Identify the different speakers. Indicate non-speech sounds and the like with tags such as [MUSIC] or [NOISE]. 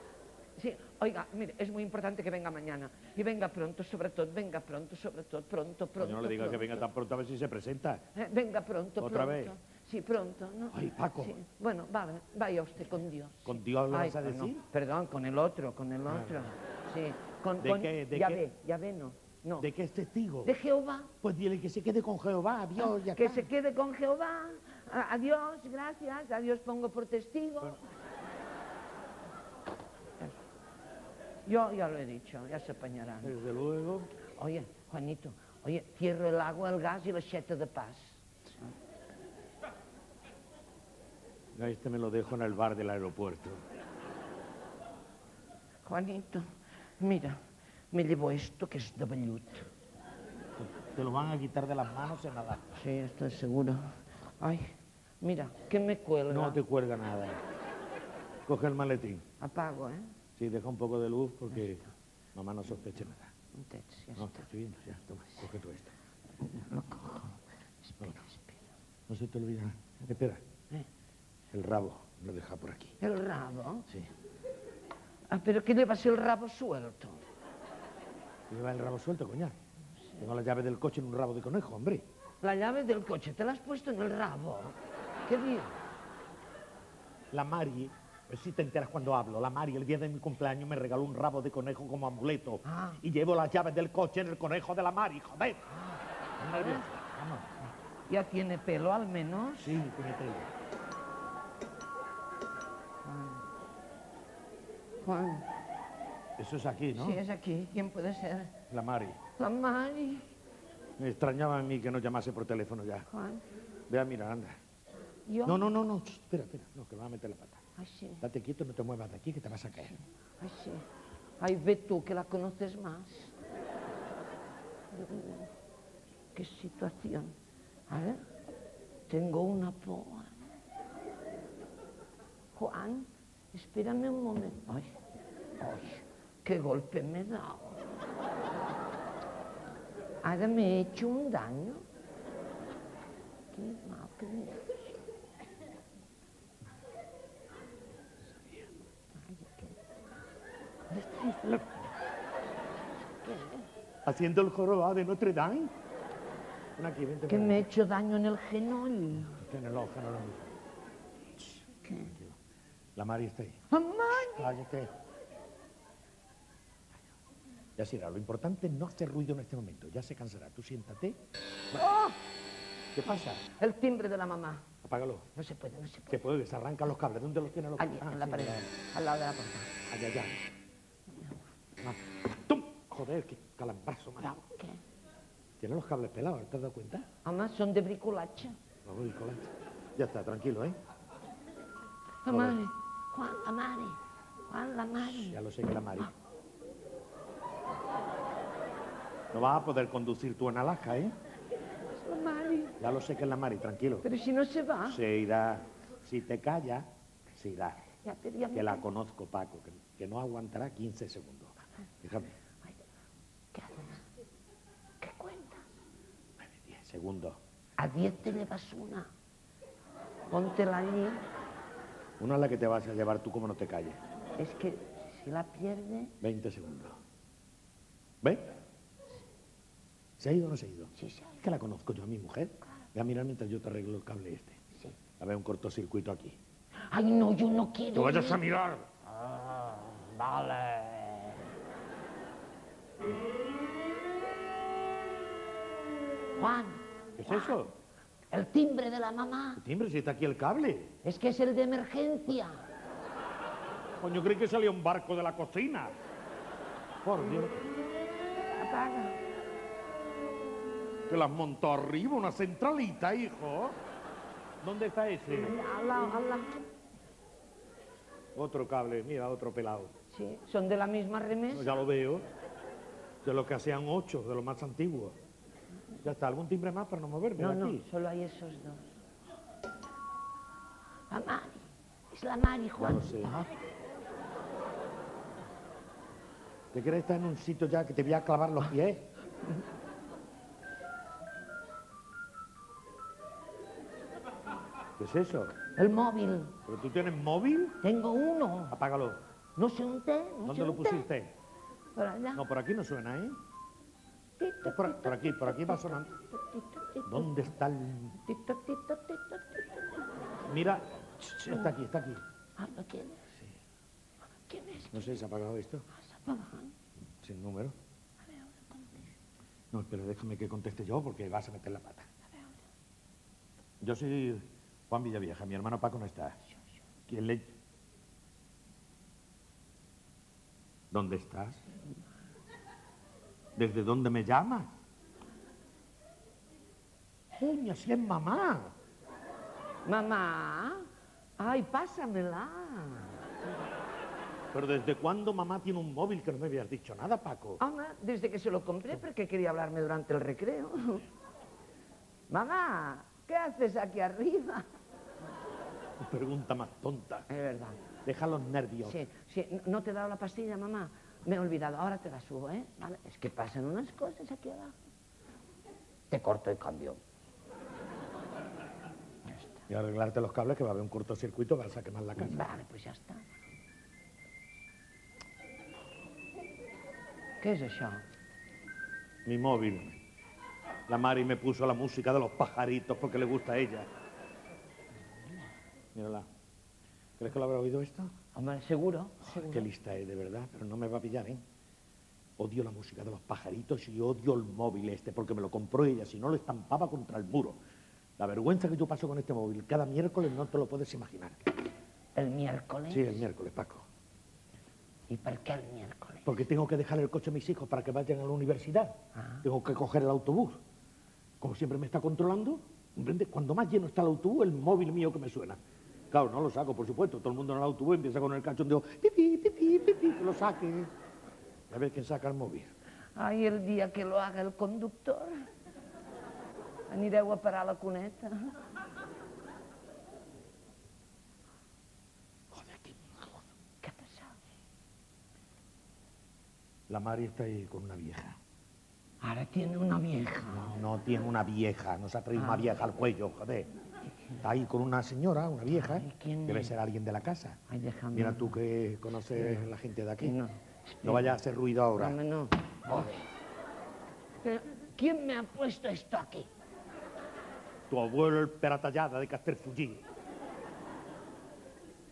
Speaker 1: Sí, oiga, mire, es muy importante que venga mañana. Y venga pronto, sobre todo, venga pronto, sobre todo, pronto, pronto.
Speaker 2: Coño, no le digas que venga tan pronto a ver si se presenta.
Speaker 1: Eh, venga pronto,
Speaker 2: ¿Otra
Speaker 1: pronto.
Speaker 2: vez?
Speaker 1: Sí, pronto, ¿no?
Speaker 2: Ay, Paco.
Speaker 1: Sí. Bueno, vale, vaya usted con Dios.
Speaker 2: ¿Con Dios lo
Speaker 1: Ay,
Speaker 2: vas a
Speaker 1: no,
Speaker 2: decir?
Speaker 1: perdón, con el otro, con el otro. Sí, con,
Speaker 2: ¿De
Speaker 1: con-
Speaker 2: qué, de
Speaker 1: ya
Speaker 2: qué?
Speaker 1: ve, ya ve, no. No.
Speaker 2: ¿De qué es testigo?
Speaker 1: ¿De Jehová?
Speaker 2: Pues dile que se quede con Jehová, adiós, ya
Speaker 1: Que
Speaker 2: está.
Speaker 1: se quede con Jehová. Adiós, gracias, adiós pongo por testigo. Yo ya lo he dicho, ya se apañarán.
Speaker 2: Desde luego.
Speaker 1: Oye, Juanito, oye, cierro el agua, el gas y la cheta de paz.
Speaker 2: A Este me lo dejo en el bar del aeropuerto.
Speaker 1: Juanito, mira, me llevo esto que es de vellut.
Speaker 2: Te lo van a quitar de las manos en nada.
Speaker 1: Sí, estoy seguro. Ay, mira, que me cuelga.
Speaker 2: No te cuelga nada. Coge el maletín.
Speaker 1: Apago, ¿eh?
Speaker 2: Sí, deja un poco de luz porque mamá no sospeche nada.
Speaker 1: Entonces, ya
Speaker 2: No,
Speaker 1: está.
Speaker 2: estoy viendo, ya. Toma, coge tú esto.
Speaker 1: Lo cojo. Espera, espera.
Speaker 2: No se te olvida. Espera.
Speaker 1: ¿Eh?
Speaker 2: El rabo lo deja por aquí.
Speaker 1: El rabo.
Speaker 2: Sí.
Speaker 1: Ah, pero ¿qué llevas el rabo suelto?
Speaker 2: Lleva el rabo suelto, coña. Tengo la llave del coche en un rabo de conejo, hombre.
Speaker 1: La llave del coche, ¿te la has puesto en el rabo? ¿Qué día?
Speaker 2: La Mari, si te enteras cuando hablo, la Mari el día de mi cumpleaños me regaló un rabo de conejo como amuleto.
Speaker 1: Ah.
Speaker 2: Y llevo las llaves del coche en el conejo de la Mari, joder.
Speaker 1: Ah.
Speaker 2: Nervioso. Vamos.
Speaker 1: Ya tiene pelo al menos.
Speaker 2: Sí, tiene pelo.
Speaker 1: Juan,
Speaker 2: Eso es aquí, ¿no?
Speaker 1: si es aquí, ¿quién puede ser?
Speaker 2: La Mari.
Speaker 1: La Mari.
Speaker 2: Me extrañaba a mí que no llamase por teléfono ya.
Speaker 1: Juan,
Speaker 2: Ve a mirar, anda.
Speaker 1: yo.
Speaker 2: No, no, no, no. Espera, espera. No, que me va a meter la pata.
Speaker 1: Ay, sí.
Speaker 2: Date quieto, no te muevas de aquí, que te vas a caer.
Speaker 1: Ay, sí. Ay, ve tú, que la conoces más. Qué situación. A ver, tengo una poa. Juan, espérame un momento. Ay, ay, qué golpe me he dado. Ahora me he hecho un daño. Qué mal que me...
Speaker 2: Haciendo el jorobado de Notre Dame. Ven aquí, vente.
Speaker 1: Que me he hecho daño en el genol.
Speaker 2: Tiene el ojo, no lo mires.
Speaker 1: ¿Qué?
Speaker 2: La Mari está ahí. Cállate. Ya será, lo importante es no hacer ruido en este momento. Ya se cansará. Tú siéntate.
Speaker 1: ¡Oh!
Speaker 2: ¿Qué pasa?
Speaker 1: El timbre de la mamá.
Speaker 2: Apágalo.
Speaker 1: No se puede, no se puede.
Speaker 2: Se puede, se arrancan los cables. ¿Dónde los tiene los
Speaker 1: Allí,
Speaker 2: cables?
Speaker 1: en la
Speaker 2: sí,
Speaker 1: pared, al lado de la puerta.
Speaker 2: Allá, allá. Ah, ¡Tum! Joder, qué calambrazo me ha dado. Tiene los cables pelados, ¿te has dado cuenta?
Speaker 1: Mamá, son de bricolacha.
Speaker 2: Vamos, Nicolás. Ya está, tranquilo, ¿eh?
Speaker 1: La. Juan, la madre. Juan, la madre.
Speaker 2: Ya lo sé que la Mari. No vas a poder conducir tú en Alaska, ¿eh?
Speaker 1: La madre.
Speaker 2: Ya lo sé que es la Mari, tranquilo.
Speaker 1: Pero si no se va.
Speaker 2: Se irá. Si te calla, se irá. Que la conozco, Paco, que, que no aguantará 15 segundos. Déjame.
Speaker 1: Ay, ¿Qué haces? ¿Qué cuentas?
Speaker 2: 10 segundos.
Speaker 1: A 10 te llevas una. Póntela allí.
Speaker 2: Una es la que te vas a llevar tú como no te calles.
Speaker 1: Es que si la pierde,
Speaker 2: 20 segundos. ¿Ves? ¿Se ha ido o no se ha ido?
Speaker 1: sí, sí.
Speaker 2: Es que la conozco yo a mi mujer. Ve a mirar mientras yo te arreglo el cable este.
Speaker 1: sí.
Speaker 2: A ver, un cortocircuito aquí.
Speaker 1: Ay, no, yo no quiero.
Speaker 2: ¡No vayas a mirar!
Speaker 1: Ah, vale. Juan,
Speaker 2: ¿Qué es eso?
Speaker 1: el timbre de la mamá.
Speaker 2: ¿Qué timbre? Si está aquí el cable.
Speaker 1: Es que es el de emergencia.
Speaker 2: Coño, creí que salía un barco de la cocina. Por Dios.
Speaker 1: Apaga.
Speaker 2: Que las montó arriba, una centralita, hijo. ¿Dónde está ese?
Speaker 1: Al lado, al lado.
Speaker 2: Otro cable, mira, otro pelado.
Speaker 1: Sí, son de la misma
Speaker 2: No,
Speaker 1: remesa.
Speaker 2: ya lo veo. De lo que hacían ocho, de los más antiguos. Ya está, ¿algún timbre más para no moverme
Speaker 1: No,
Speaker 2: de
Speaker 1: no,
Speaker 2: aquí?
Speaker 1: solo hay esos dos. La Mari. Es la Mari, Juan.
Speaker 2: lo sé. ¿Te quieres estar en un sitio ya que te voy a clavar los pies? ¿Qué es eso?
Speaker 1: El móvil.
Speaker 2: ¿Pero tú tienes móvil?
Speaker 1: Tengo uno.
Speaker 2: Apágalo.
Speaker 1: No sé un té. No
Speaker 2: ¿Dónde
Speaker 1: sé
Speaker 2: lo
Speaker 1: un té. Por allá.
Speaker 2: No, por aquí no suena, ¿eh? Es por, aquí, por aquí va sonando. ¿Dónde está el...? Mira, está aquí, está aquí.
Speaker 1: Ah, ¿lo quieres? ¿Quién es?
Speaker 2: No sé, ¿se ha apagado esto?
Speaker 1: Ah.
Speaker 2: Sin número. No, pero déjame que conteste yo porque vas a meter la pata. Yo soy Juan Villavieja, mi hermano Paco no está. ¿Quién le...? ¿Dónde estás? ¿Desde dónde me llamas? Coño, si es mamá.
Speaker 1: Mamá, ay, pásamela.
Speaker 2: Pero ¿desde cuándo mamá tiene un móvil que no me habías dicho nada, Paco?
Speaker 1: Mamá, desde que se lo compré porque quería hablarme durante el recreo. [LAUGHS] Mamá, ¿qué haces aquí arriba?
Speaker 2: Pregunta más tonta.
Speaker 1: Es verdad.
Speaker 2: Deja los nervios.
Speaker 1: Sí, sí, no- te he dado la pastilla, mamá. Me he olvidado, ahora te la subo, ¿eh? Vale, Es que pasan unas cosas aquí abajo. Te corto y cambio. Ya está.
Speaker 2: Y arreglarte los cables que va a haber un cortocircuito que vas a quemar la casa.
Speaker 1: Vale, pues ya está. ¿Qué es eso?
Speaker 2: Mi móvil. La Mari me puso la música de los pajaritos porque le gusta a ella. Mírala. ¿Crees que lo habrá oído esto?
Speaker 1: Hombre, seguro.
Speaker 2: Joder, qué lista es, de verdad, pero no me va a pillar, ¿eh? Odio la música de los pajaritos y odio el móvil este, porque me lo compró ella, si no lo estampaba contra el muro. La vergüenza que yo paso con este móvil cada miércoles no te lo puedes imaginar.
Speaker 1: El miércoles.
Speaker 2: Sí, el miércoles, Paco.
Speaker 1: ¿Y por qué el miércoles?
Speaker 2: Porque tengo que dejar el coche a mis hijos para que vayan a la universidad.
Speaker 1: Ah.
Speaker 2: Tengo que coger el autobús. Como siempre me está controlando, cuando más lleno está el autobús, el móvil mío que me suena. Claro, no lo saco, por supuesto. Todo el mundo en el autobús empieza con el cachondeo, pipi, pipi, pipi, que lo saque. A ver quién saca el móvil.
Speaker 1: Ay, el día que lo haga el conductor. Anireu a parar a la cuneta.
Speaker 2: Joder, qué malo.
Speaker 1: ¿Qué ha?
Speaker 2: La Mari está ahí con una vieja.
Speaker 1: Ahora tiene una vieja.
Speaker 2: No, no tiene una vieja, no se ha traído
Speaker 1: Ah.
Speaker 2: una vieja al cuello, joder. Está ahí con una señora, una vieja.
Speaker 1: Ay, ¿quién
Speaker 2: Debe
Speaker 1: es?
Speaker 2: ser alguien de la casa.
Speaker 1: Ay, déjame.
Speaker 2: Mira tú que conoces la gente de aquí.
Speaker 1: No.
Speaker 2: No vayas a hacer ruido ahora.
Speaker 1: Dame, no. Pero, ¿Quién me ha puesto esto aquí?
Speaker 2: Tu abuelo el peratallada de Castelfullí.